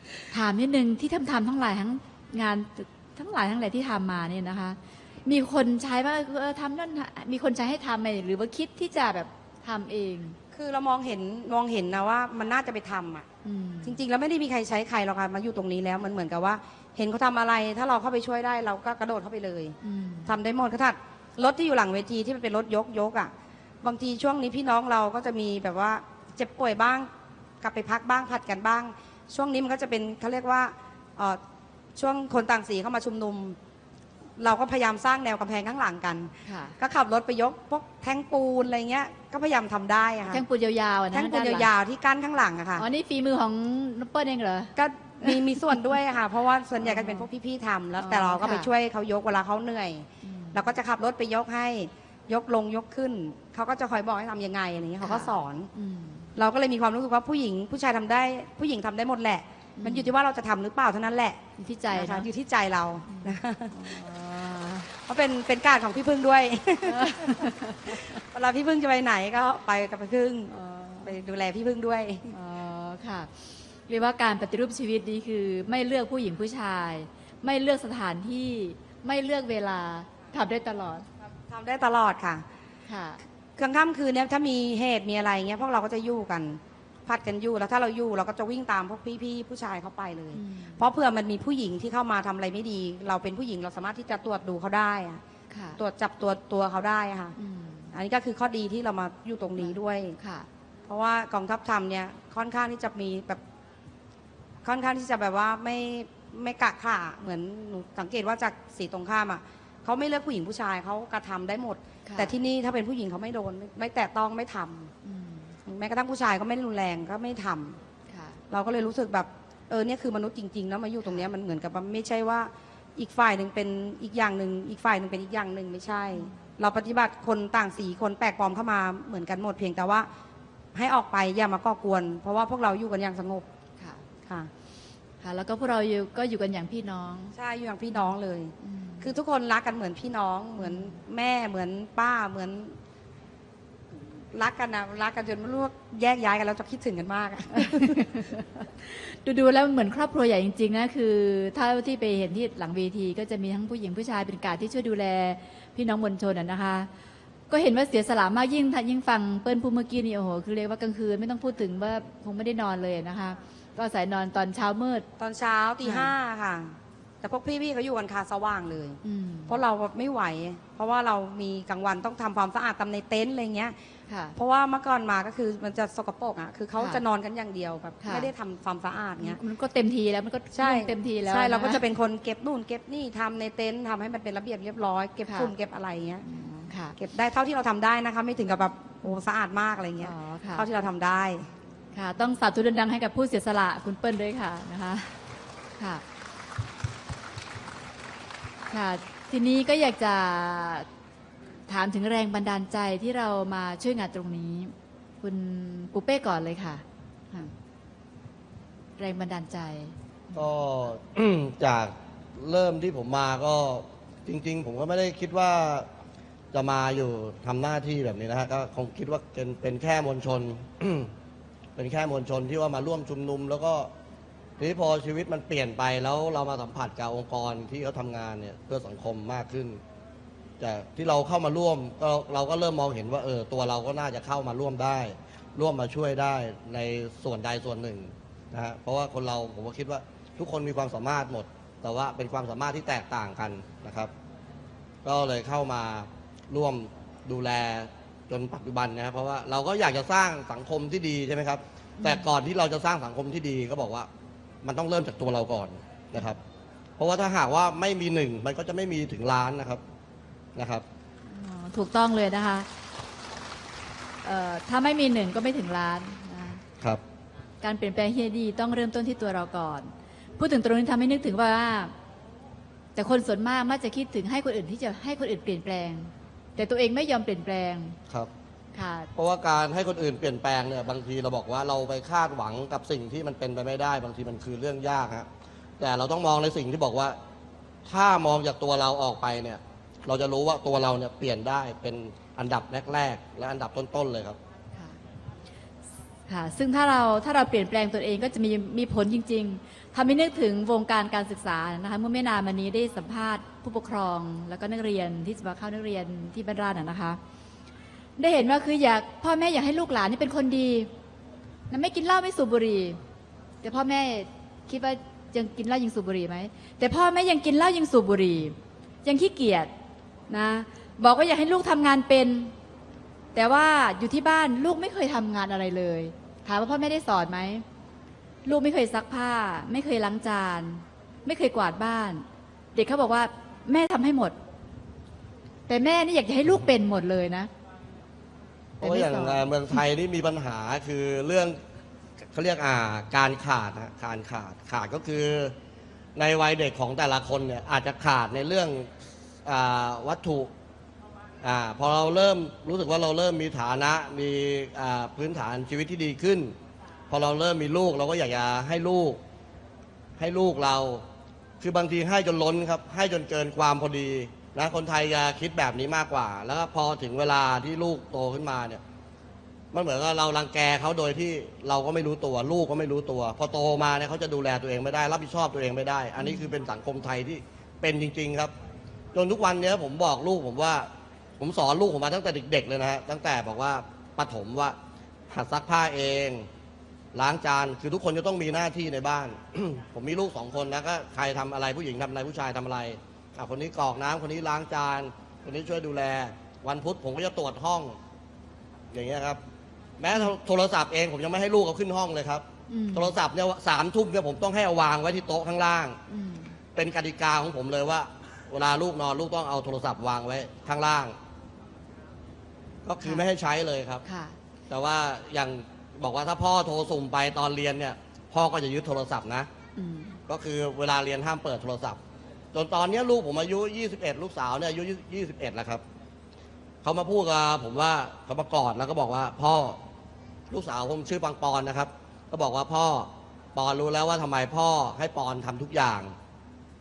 ถามนิดนึงที่ทำทำทั้งหลายทั้งงานทั้งหลายทั้งหลายที่ทำมาเนี่ยนะคะ มีคนใช้ว่าเออทำนั่นมีคนใช้ให้ทำไหมหรือว่าคิดที่จะแบบทำเองๆคือเรามองเห็นมองเห็นนะว่ามันน่าจะไปทำอะอืมจริง ๆ แล้วไม่ได้มีใครใช้ใครหรอกค่ะมาอยู่ตรงนี้แล้วมันเหมือนกับว่า เห็นเขาทำอะไร ถ้าเราเข้าไปช่วยได้เราก็กระโดดเข้าไปเลยอืม ทำได้หมดขนาดรถที่อยู่หลังเวทีที่มันเป็นรถยกยกอะบางทีช่วงนี้พี่น้องเราก็จะมีแบบว่าเจ็บป่วยบ้าง กลับไปพักบ้างผัดกันบ้าง ช่วงนี้มันก็จะเป็นเขาเรียกว่าเอ่อช่วงคนต่างสีเข้ามาชุมนุม เราก็พยายามสร้างแนวกำแพงข้างหลังกัน ค่ะก็ขับรถไปยกพวกแท่งปูนอะไรเงี้ยก็พยายามทำได้อะค่ะแท่งปูนยาวๆอะนะแท่งปูนด้หลัยาวๆที่กั้นข้างหลังอะค่ะ อ๋อนี่ฝีมือของนปเปิลเองเหรอ ก็ มีมีส่วนด้วยอะค่ะ เพราะว่าส่วนใหญ่ก็จะเป็นพวกพี่ๆทำแล้ว แต่เราก็ไปค่ะช่วยเขายกเวลาเขาเหนื่อยอืมเราก็จะขับรถไปยกให้ยกลงยกขึ้น เขาก็จะคอยบอกให้ทำยังไงอะไรเงี้ยเขาก็ค่ะสอนอืมเราก็เลยมีความรู้สึกว่าผู้หญิงผู้ชายทำได้ ผู้หญิงทำได้หมดแหละอืมมันอยู่ที่ว่าเราจะทำหรือเปล่าเท่านั้นแหละอยู่ที่ใจนะคะเนาะอยู่ที่ใจเราอ๋อเพราะเป็นเป็นการของพี่พึ่งด้วยเวลาพี่พึ่งจะไปไหนก็ไปกับพี่พึ่ง อ๋อไปดูแลพี่พึ่งด้วย อ๋อค่ะ เรียกว่าการปฏิรูปชีวิตนี้คือ ไม่เลือกผู้หญิงผู้ชาย ไม่เลือกสถานที่ ไม่เลือกเวลาทำได้ตลอดทำได้ตลอดค่ะค่ะกลางค่ำคืนเนี่ยถ้ามีเหตุมีอะไรเงี้ยพวกเราก็จะอยู่กันผัดกันอยู่แล้วถ้าเราอยู่เราก็จะวิ่งตามพวกพี่ๆผู้ชายเข้าไปเลยอืมเพราะเผื่อมันมีผู้หญิงที่เข้ามาทำอะไรไม่ดี เราเป็นผู้หญิงเราสามารถที่จะตรวจดูเขาได้อะค่ะตรวจจับตัวตัวเขาได้อะค่ะอืมอันนี้ก็คือข้อดีที่เรามาอยู่ตรงนี้ด้วยค่ะ เพราะว่ากองทัพธรรมเนี่ยค่อนข้างที่จะมีแบบ ค่อนข้างที่จะแบบว่าไม่ไม่กะข่าเหมือนหนูสังเกตว่าจากสีตรงข้ามอะเขาไม่เลือกผู้หญิงผู้ชายเขากระทำได้หมด ค่ะ แต่ที่นี่ถ้าเป็นผู้หญิงเขาไม่โดนไม่แตะต้องไม่ทำอืมแม้กระทั่งผู้ชายก็ไม่รุนแรงก็ไม่ทำ ค่ะ เราก็เลยรู้สึกแบบเออเนี่ยคือมนุษย์จริงๆแล้วมาอยู่ตรงเนี้ยมันเหมือนกับว่าไม่ใช่ว่าอีกฝ่ายหนึ่งเป็นอีกอย่างหนึ่งอีกฝ่ายหนึ่งเป็นอีกอย่างหนึ่งไม่ใช่ เราปฏิบัติคนต่างสีคนแปลกปลอมเข้ามาเหมือนกันหมดเพียงแต่ว่าให้ออกไปอย่ามาก่อกวน เพราะว่าพวกเราอยู่กันอย่างสงบ ค่ะค่ะ ค่ะ แล้วก็พวกเราอยู่ก็อยู่กันอย่างพี่น้อง ใช่อยู่อย่างพี่น้องเลยมคือทุกคนรักกันเหมือนพี่น้อง เหมือนแม่เหมือนป้าเหมือน รักกันนะรักกันจนไม่รู้ว่าแยกย้ายกันแล้วจะคิดถึงกันมากอะ ดูดูๆแล้วเหมือนครอบครัวใหญ่จริงๆนะคือถ้าที่ไปเห็นที่หลังเวทีก็จะมีทั้งผู้หญิงผู้ชายเป็นการที่ช่วยดูแลพี่น้องมวลชนนะนะคะ ก็เห็นว่าเสียสละมากยิ่งยิ่งฟังเปิ้ลพูดเมื่อกี้นี่โอ้โหคือเรียกว่ากลางคืนไม่ต้องพูดถึงว่าคงไม่ได้นอนเลยนะคะ ก็อาศัยนอนตอนเช้ามืด ตอนเช้าตีค่ะห้าค่ะ แต่พวกพี่ๆเขาอยู่กันคาสว่างเลย อืมเพราะเราไม่ไหว เพราะว่าเรามีกลางวันต้องทำความสะอาดตามในเต็นท์อะไรเงี้ย ค่ะ เพราะว่าเมื่อก่อนมาก็คือมันจะสกปรกอะคือเขาค่ะจะนอนกันอย่างเดียวแบบค่ะ ไม่ได้ทำความสะอาดเงี้ยมันก็เต็มทีแล้วมันก็ใช่เต็มทีแล้วใช่เราก็นจะเป็นคนเก็บนู่นเก็บนี่ทำในเต็นท์ทำให้มันเป็นระเบียบเรียบร้อยเก็บค่ะฝุ่นเก็บอะไรเงี้ยอืมค่ะ เก็บได้เท่าที่เราทำได้นะคะ ไม่ถึงกับแบบโอ้สะอาดมากอะไรเงี้ยอ๋อค่ะ เท่าที่เราทำได้ ค่ะ ต้องสาธุดังๆให้กับผู้เสียสละคุณเปิ้ลด้วยค่ะนะคะค่ะค่ะทีนี้ก็อยากจะถามถึงแรงบันดาลใจที่เรามาช่วยงานตรงนี้ คุณปูเป้ก่อนเลยค่ะะแรงบันดาลใจ ก็จากเริ่มที่ผมมาก็จริง ๆ ผมก็ไม่ได้คิดว่าจะมาอยู่ทำหน้าที่แบบนี้นะฮะก็คงคิดว่าเป็นเป็นแค่มวลชน เป็นแค่มวลชนที่ว่ามาร่วมชุมนุม แล้วก็ทีนี้พอชีวิตมันเปลี่ยนไปแล้วเรามาสัมผัสกับองค์กรที่เขาทำงานเนี่ยเพื่อสังคมมากขึ้นจากที่เราเข้ามาร่วมก็เราก็เริ่มมองเห็นว่าเออตัวเราก็น่าจะเข้ามาร่วมได้ ร่วมมาช่วยได้ในส่วนใดส่วนหนึ่งนะฮะเพราะว่าคนเราผมก็คิดว่าทุกคนมีความสามารถหมด แต่ว่าเป็นความสามารถที่แตกต่างกันนะครับ ก็เลยเข้ามาร่วมดูแล จนปัจจุบันนะครับเพราะว่าเราก็อยากจะสร้างสังคมที่ดีใช่ไหมครับ แต่ก่อนที่เราจะสร้างสังคมที่ดีก็บอกว่า มันต้องเริ่มจากตัวเราก่อนนะครับ เพราะว่าถ้าหากว่าไม่มีหนึ่งมันก็จะไม่มีถึงล้านนะครับนะครับอ๋อถูกต้องเลยนะคะเอ่อถ้าไม่มีหนึ่งก็ไม่ถึงล้านนะคะครับ การเปลี่ยนแปลงที่ดีต้องเริ่มต้นที่ตัวเราก่อน พูดถึงตรงนี้ทำให้นึกถึงว่า แต่คนส่วนมากมักจะคิดถึงให้คนอื่นที่จะให้คนอื่นเปลี่ยนแปลง แต่ตัวเองไม่ยอมเปลี่ยนแปลงครับ ค่ะ เพราะว่าการให้คนอื่นเปลี่ยนแปลงเนี่ยบางทีเราบอกว่าเราไปคาดหวังกับสิ่งที่มันเป็นไปไม่ได้ บางทีมันคือเรื่องยากฮะแต่เราต้องมองในสิ่งที่บอกว่า ถ้ามองจากตัวเราออกไปเนี่ย เราจะรู้ว่าตัวเราเนี่ยเปลี่ยนได้เป็นอันดับแรกๆและอันดับต้นๆเลยครับ ค่ะซึ่งถ้าเราถ้าเราเปลี่ยนแปลงตัวเองก็จะมีมีผลจริง ๆทำให้นึกถึงวงการการศึกษานะคะเมื่อไม่นานมานี้ได้สัมภาษณ์ผู้ปกครอง แล้วก็นักเรียนที่จะมาเข้านักเรียนที่บ้านราชนะนะคะ ได้เห็นว่าคืออยากพ่อแม่อยากให้ลูกหลานนี่เป็นคนดีนะไม่กินเหล้าไม่สูบบุหรี่แต่พ่อแม่คิดว่ายังกินเหล้ายังสูบบุหรี่ไหมแต่พ่อแม่ยังกินเหล้ายังสูบบุหรี่ยังขี้เกียจนะบอกว่าอยากให้ลูกทำงานเป็น แต่ว่าอยู่ที่บ้านลูกไม่เคยทำงานอะไรเลย ถามว่าพ่อแม่ได้สอนไหม ลูกไม่เคยซักผ้า ไม่เคยล้างจาน ไม่เคยกวาดบ้าน เด็กเขาบอกว่า แม่ทำให้หมด แต่แม่นี่อยากจะให้ลูกเป็นหมดเลยนะเพราะว่าอย่างแต่ไม่สอนเมืองไทยนี่มีปัญหาคือเรื่องเขาเรียกอ่าการขาดนะการขาดขาดก็คือในวัยเด็กของแต่ละคนเนี่ยอาจจะขาดในเรื่องอาวัตถุ อ่าพอเราเริ่มรู้สึกว่าเราเริ่มมีฐานะมีอ่าพื้นฐานชีวิตที่ดีขึ้น พอเราเริ่มมีลูกเราก็อยากจะให้ลูก ให้ลูกเรา คือบางทีให้จนล้นครับ ให้จนเกินความพอดีนะคนไทยจะคิดแบบนี้มากกว่า แล้วก็พอถึงเวลาที่ลูกโตขึ้นมาเนี่ยมันเหมือนกับเรารังแกเขาโดยที่เราก็ไม่รู้ตัว ลูกก็ไม่รู้ตัว พอโตมาเนี่ยเขาจะดูแลตัวเองไม่ได้ รับผิดชอบตัวเองไม่ได้ อันนี้คือเป็นสังคมไทยที่เป็นจริง ๆ ครับ จนทุกวันเนี้ยผมบอกลูกผมว่า ผมสอนลูกผมมาตั้งแต่เด็กๆเลยนะฮะตั้งแต่บอกว่าปฐมว่าหัดซักผ้าเอง ล้างจานคือทุกคนจะต้องมีหน้าที่ในบ้าน ผมมีลูกสองคนนะก็ใครทำอะไรผู้หญิงทำอะไรผู้ชายทำอะไรอะคนนี้กรอกน้ำคนนี้ล้างจาน คนนี้ช่วยดูแล วันพุธผมก็จะตรวจห้อง อย่างเงี้ยครับ แม้โทรศัพท์เองผมยังไม่ให้ลูกเอาขึ้นห้องเลยครับอืมโทรศัพท์เนี่ยสามทุ่มเนี่ยผมต้องให้เอาวางไว้ที่โต๊ะข้างล่างอืมเป็นกติกาของผมเลยว่า เวลาลูกนอนลูกต้องเอาโทรศัพท์วางไว้ข้างล่าง ก็คือไม่ให้ใช้เลยครับ ค่ะ แต่ว่าอย่างบอกว่าถ้าพ่อโทรสุ่มไปตอนเรียนเนี่ย พ่อก็จะยึดโทรศัพท์นะ อืม ก็คือเวลาเรียนห้ามเปิดโทรศัพท์ จนตอนเนี้ยลูกผมอายุ 21 ลูกสาวเนี่ยอายุ21 แล้วครับ เขามาพูดกับผมว่าเขามากอดแล้วก็บอกว่าพ่อลูกสาวผมชื่อปังปอนนะครับ ก็บอกว่าพ่อปอนรู้แล้วว่าทำไมพ่อให้ปอนทำทุกอย่าง